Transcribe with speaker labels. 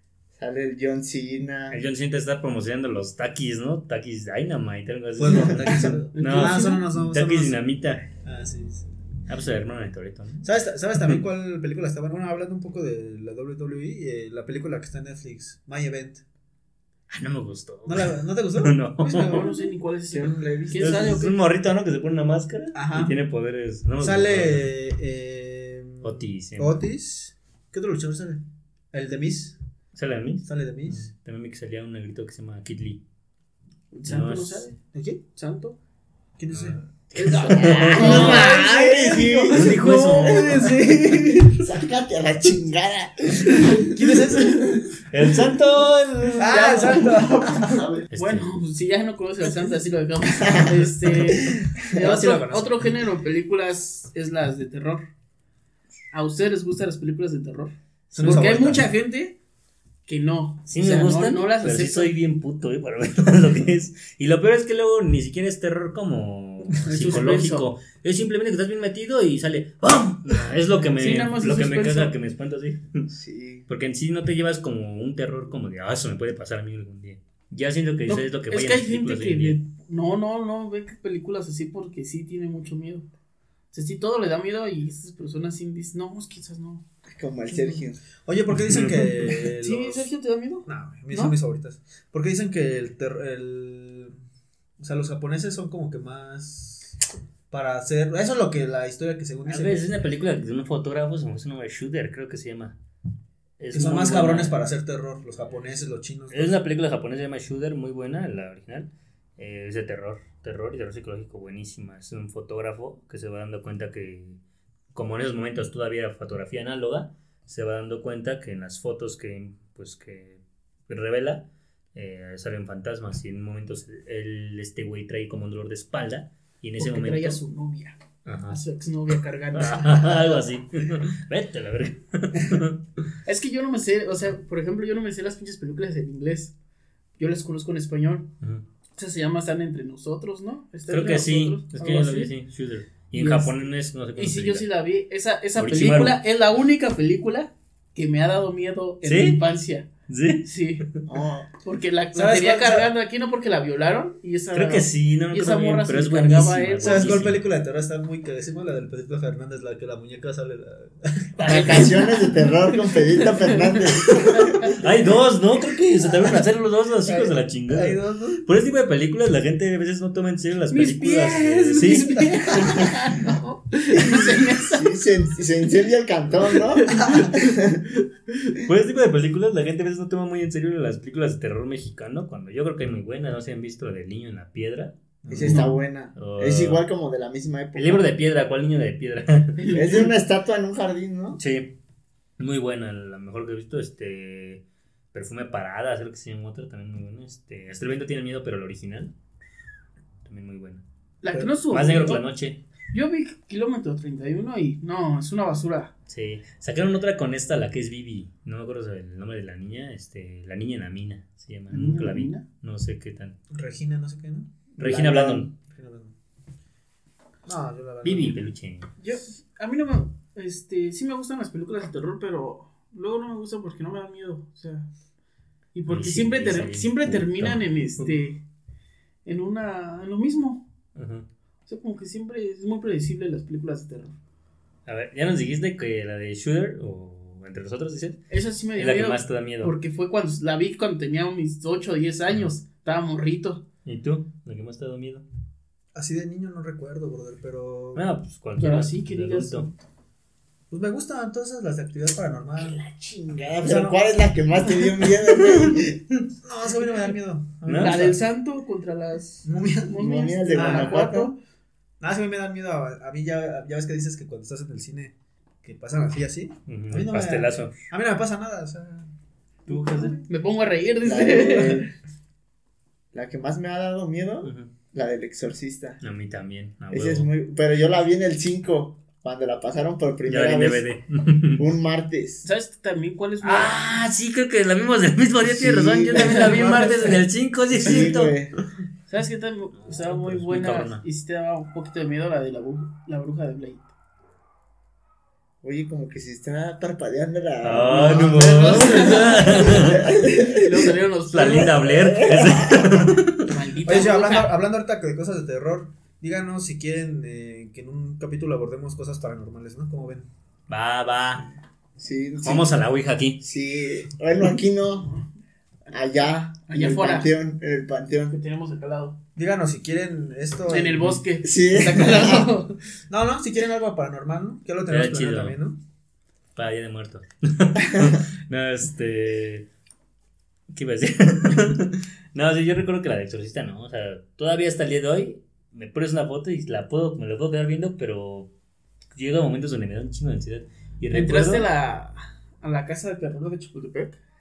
Speaker 1: Sale el John Cena.
Speaker 2: El John Cena está promocionando los Takis, ¿no? Takis Dynamite, algo así.
Speaker 3: Fuego, Takis.
Speaker 2: No,
Speaker 3: Ah, son unos- son
Speaker 2: Takis
Speaker 3: unos-
Speaker 2: Dinamita.
Speaker 3: Ah, sí, sí.
Speaker 2: Ah, pues el hermano de Toreto, ¿no?
Speaker 3: ¿Sabes, ta- ¿Sabes también cuál película está buena? Bueno, hablando un poco de la WWE, eh, la película que está en Netflix, My Event.
Speaker 2: Ah, no me gustó.
Speaker 3: ¿No, la- ¿no te gustó?
Speaker 2: No.
Speaker 3: Luis, me
Speaker 4: No,
Speaker 3: acuerdo,
Speaker 4: no
Speaker 3: sí.
Speaker 4: sé ni cuál es
Speaker 1: Yo
Speaker 4: ese.
Speaker 1: no la he visto.
Speaker 4: ¿Quién
Speaker 2: Es-
Speaker 4: sabe o
Speaker 2: Es
Speaker 4: qué?
Speaker 2: un morrito, ¿no? Que se pone una máscara
Speaker 3: Ajá.
Speaker 2: y tiene poderes. No me gustó.
Speaker 3: Sale eh,
Speaker 2: Otis. sí.
Speaker 3: Otis. ¿Qué otro luchador sale? El de Miss.
Speaker 2: ¿Sale a mí?
Speaker 3: Sale de Miss.
Speaker 2: También vi que salía un negrito que se llama Kid Lee.
Speaker 4: ¿Santo
Speaker 2: Mm, No,
Speaker 4: no
Speaker 2: es-
Speaker 4: sabe?
Speaker 3: ¿De quién?
Speaker 4: ¿Santo?
Speaker 3: ¿Quién es ese?
Speaker 4: Ah,
Speaker 1: ¡No mames! sí.
Speaker 2: ¿Quién dijo eso?
Speaker 1: ¡Sácate a la chingada!
Speaker 3: ¿Quién es ese?
Speaker 2: ¡El santo!
Speaker 3: ah, exacto.
Speaker 2: Este,
Speaker 4: Bueno, pues, si ya no conoces al Santa, así lo dejamos. Este, de
Speaker 3: No, sí lo
Speaker 4: otro,
Speaker 3: conozco.
Speaker 4: otro género de películas es las de terror. ¿A ustedes les gustan las películas de terror?
Speaker 3: Son mis
Speaker 4: Porque hay
Speaker 3: favoritas.
Speaker 4: mucha gente que no.
Speaker 2: Sí
Speaker 4: O
Speaker 2: me
Speaker 4: sea, no-
Speaker 2: gustan,
Speaker 4: No, las
Speaker 2: pero sí
Speaker 4: acepto.
Speaker 2: soy bien puto, eh, para ver lo que es. Y lo peor es que luego ni siquiera es terror como
Speaker 4: Es
Speaker 2: psicológico. Es simplemente que estás bien metido y sale ¡Bam! Es lo que me,
Speaker 4: Sí, nada más es
Speaker 2: lo que me
Speaker 4: suspenso.
Speaker 2: caga, que me espanta así.
Speaker 1: Sí.
Speaker 2: Porque en sí no te llevas como un terror como de, ah, eso me puede pasar a mí algún día. Ya siento que
Speaker 4: No,
Speaker 2: eso es lo que
Speaker 4: es
Speaker 2: vayan
Speaker 4: que hay
Speaker 2: las
Speaker 4: gente
Speaker 2: películas hoy
Speaker 4: que
Speaker 2: en día.
Speaker 4: ve- no, no, no ve que películas así porque sí tiene mucho miedo. O sea, sí todo le da miedo y estas personas sí dicen, no, quizás no.
Speaker 1: Como el Sergio.
Speaker 3: Oye, ¿por qué dicen que.
Speaker 4: Sí,
Speaker 3: los-
Speaker 4: Sergio, ¿te da miedo?
Speaker 3: No, a mí
Speaker 4: ¿No?
Speaker 3: son mis favoritas. Porque dicen que el, ter- el- O sea, los japoneses son como que más. Para hacer. Eso es lo que la historia que según
Speaker 2: A
Speaker 3: dicen.
Speaker 2: ver, es una película de un fotógrafo, se me hace un nombre Shooter, creo que se llama. Es
Speaker 3: que son
Speaker 2: muy
Speaker 3: más cabrones
Speaker 2: buena.
Speaker 3: para hacer terror. Los japoneses, los chinos.
Speaker 2: Es una película japonesa que se llama Shooter, muy buena, la original. Eh, es de terror, terror y terror psicológico, buenísima. Es un fotógrafo que se va dando cuenta que, como en esos momentos todavía era fotografía análoga, se va dando cuenta que en las fotos que, pues, que revela eh, salen fantasmas. Y en momentos él, este güey trae como un dolor de espalda. Y en ese
Speaker 4: Porque
Speaker 2: momento.
Speaker 4: trae a su novia,
Speaker 2: Ajá.
Speaker 4: a su exnovia cargando.
Speaker 2: Algo así. Vete a la verga.
Speaker 4: Es que yo no me sé, o sea, por ejemplo, yo no me sé las pinches películas en inglés. Yo las conozco en español.
Speaker 2: Ujú.
Speaker 4: Esa se llama Están entre nosotros, ¿no? Está
Speaker 2: Creo
Speaker 4: entre
Speaker 2: que sí.
Speaker 4: nosotros,
Speaker 2: Es que
Speaker 4: algo
Speaker 2: yo lo
Speaker 4: así.
Speaker 2: vi, sí. Shooter. Y en
Speaker 4: Y este-
Speaker 2: japonés no sé cómo
Speaker 4: Y
Speaker 2: se
Speaker 4: sí, yo
Speaker 2: diga.
Speaker 4: sí la vi. Esa, esa
Speaker 2: Orochimaru.
Speaker 4: película es la única película que me ha dado miedo en
Speaker 2: ¿Sí?
Speaker 4: mi infancia.
Speaker 2: Sí.
Speaker 4: Sí,
Speaker 1: Oh,
Speaker 4: porque la, la
Speaker 3: ¿Sabes
Speaker 4: tenía
Speaker 3: cuál-
Speaker 4: cargando aquí, no porque la violaron. Y esa,
Speaker 2: Creo que sí, no me
Speaker 4: Y esa
Speaker 2: acuerdo bien,
Speaker 4: morra
Speaker 2: pero
Speaker 4: se
Speaker 2: es
Speaker 4: encargaba
Speaker 2: buenísima.
Speaker 4: él.
Speaker 3: ¿Sabes cuál
Speaker 2: buenísima.
Speaker 3: película de terror está muy carísima? La del Pedrito Fernández, la que la muñeca sale. la-
Speaker 1: para canciones de terror con Pedrito Fernández.
Speaker 2: Hay dos, ¿no? Creo que se deben hacer los dos los hijos de la chingada.
Speaker 3: Hay dos, ¿no?
Speaker 2: Por ese tipo de películas la gente a veces no toma en serio las
Speaker 4: Mis
Speaker 2: películas. eh,
Speaker 4: pies,
Speaker 2: sí.
Speaker 4: mis pies. No, no sé en esa.
Speaker 1: Sí, se, se incendia el cantón, ¿no?
Speaker 2: Por ese tipo de películas la gente a veces no toma muy en serio las películas de terror mexicano cuando yo creo que hay muy buenas, no sé si han visto la del niño en la piedra.
Speaker 1: Esa está buena.
Speaker 2: Oh.
Speaker 1: Es igual como de la misma época.
Speaker 2: El libro de piedra, ¿cuál niño de piedra?
Speaker 1: Es de una estatua en un jardín, ¿no?
Speaker 2: sí. Muy buena, la mejor que he visto, este Perfume Parada, creo que se llama otra, también muy buena. Este, Hasta el viento tiene miedo, pero la original. También muy buena.
Speaker 4: La que no subo.
Speaker 2: Más negro que la noche.
Speaker 4: Yo vi kilómetro 31 y no, es una basura.
Speaker 2: Sí, sacaron otra con esta, la que es Vivi. No me acuerdo el nombre de la niña. Este, la niña en la mina se llama.
Speaker 1: Mm.
Speaker 2: Nunca la vi.
Speaker 4: mina?
Speaker 2: No sé qué tan.
Speaker 3: Regina, no sé qué, ¿no?
Speaker 2: Regina Blandon.
Speaker 3: Regina Blandon. No, yo la verdad.
Speaker 2: Vivi,
Speaker 3: no.
Speaker 2: peluche.
Speaker 4: Yo, a mí no me, este, sí me gustan las películas de terror, pero luego no me gustan porque no me dan miedo, o sea, y porque
Speaker 2: Y sí,
Speaker 4: siempre,
Speaker 2: y
Speaker 4: ter-
Speaker 2: salen
Speaker 4: siempre
Speaker 2: puto.
Speaker 4: terminan en este, en una, en lo mismo,
Speaker 2: Ajá.
Speaker 4: o sea, como que siempre es muy predecible las películas de terror.
Speaker 2: A ver, ya nos dijiste que la de Shooter o como entre nosotros, dices,
Speaker 4: Esa sí me
Speaker 2: es
Speaker 4: dio
Speaker 2: la que
Speaker 4: miedo.
Speaker 2: más te da miedo.
Speaker 4: Porque fue cuando la vi cuando tenía mis 8 o 10 años. Estaba morrito.
Speaker 2: ¿Y tú? ¿La que más te da miedo?
Speaker 3: Así de niño no recuerdo, brother, pero.
Speaker 2: Bueno, pues cualquiera.
Speaker 4: Pero sí que
Speaker 2: de
Speaker 4: digas-
Speaker 2: adulto.
Speaker 3: Pues me gustan todas las de actividad paranormal.
Speaker 2: pues,
Speaker 1: Chingada, pero ¿cuál es la que más te dio miedo, güey?
Speaker 3: No, esa güey no me da miedo. A mí
Speaker 2: ¿No?
Speaker 3: me
Speaker 4: La
Speaker 3: gusta.
Speaker 4: del santo contra las
Speaker 3: Momias.
Speaker 4: momias,
Speaker 1: Momias de
Speaker 4: Ah,
Speaker 1: Guanajuato.
Speaker 3: No, esa güey me dan miedo. A, a mí ya, ya ves que dices que cuando estás en el cine que pasan así, así.
Speaker 2: Ujú,
Speaker 3: A mí no me-
Speaker 2: Pastelazo.
Speaker 3: A mí no me pasa nada, o sea.
Speaker 2: ¿Tú, Hazel?
Speaker 4: Me pongo a reír,
Speaker 1: La,
Speaker 4: dice.
Speaker 1: de- la que más me ha dado miedo,
Speaker 2: Ujú.
Speaker 1: la del exorcista.
Speaker 2: A mí también. a
Speaker 1: Esa es
Speaker 2: Ah, huevo.
Speaker 1: muy. Pero yo la vi en el 5, cuando la pasaron por
Speaker 2: Ya
Speaker 1: primera
Speaker 2: la vi
Speaker 1: vez.
Speaker 2: en DVD.
Speaker 1: Un martes.
Speaker 4: ¿Sabes también cuál es? mi-
Speaker 2: Ah, sí, creo que la vimos el mismo día, tienes
Speaker 1: Sí,
Speaker 2: razón. Yo también la vi
Speaker 1: no
Speaker 2: martes
Speaker 1: mames.
Speaker 2: en el 5, sí, es
Speaker 1: Sí,
Speaker 2: cierto.
Speaker 1: güey.
Speaker 4: ¿Sabes qué también estaba muy
Speaker 2: pero es muy
Speaker 4: buena?
Speaker 2: cabrona.
Speaker 4: y sí te daba un poquito de miedo la de la, bru- la bruja de Blade.
Speaker 1: Oye, como que se está parpadeando la.
Speaker 2: Ah, no
Speaker 4: Y luego salieron los
Speaker 2: La linda Blair.
Speaker 4: Maldita
Speaker 3: Oye, sí, hablando,
Speaker 4: bruja.
Speaker 3: hablando ahorita que de cosas de terror, díganos si quieren eh, que en un capítulo abordemos cosas paranormales, ¿no? Como ven.
Speaker 2: Va, va.
Speaker 1: Sí, sí.
Speaker 2: Vamos a la Ouija aquí.
Speaker 1: Sí, bueno, aquí no. Allá. en
Speaker 4: Allá
Speaker 1: el
Speaker 4: afuera.
Speaker 1: Panteón, en el
Speaker 4: Que
Speaker 1: panteón.
Speaker 4: tenemos acá al lado.
Speaker 3: Díganos si quieren esto.
Speaker 4: En el bosque.
Speaker 1: Sí.
Speaker 4: Está acá al lado.
Speaker 3: No, no, si quieren algo paranormal, ¿no? Que lo tenemos
Speaker 2: Era
Speaker 3: planeado
Speaker 2: chido.
Speaker 3: también, ¿no?
Speaker 2: Para Día de Muertos. no, este. ¿Qué iba a decir? no, sí, yo recuerdo que la de Exorcista no. O sea, todavía hasta el día de hoy me pones una foto y la puedo, me la puedo quedar viendo, pero llega momentos donde me da un chingo de ansiedad. Y
Speaker 4: Entraste a
Speaker 2: recuerdo-
Speaker 4: la, a la casa de terror de Chapultepec.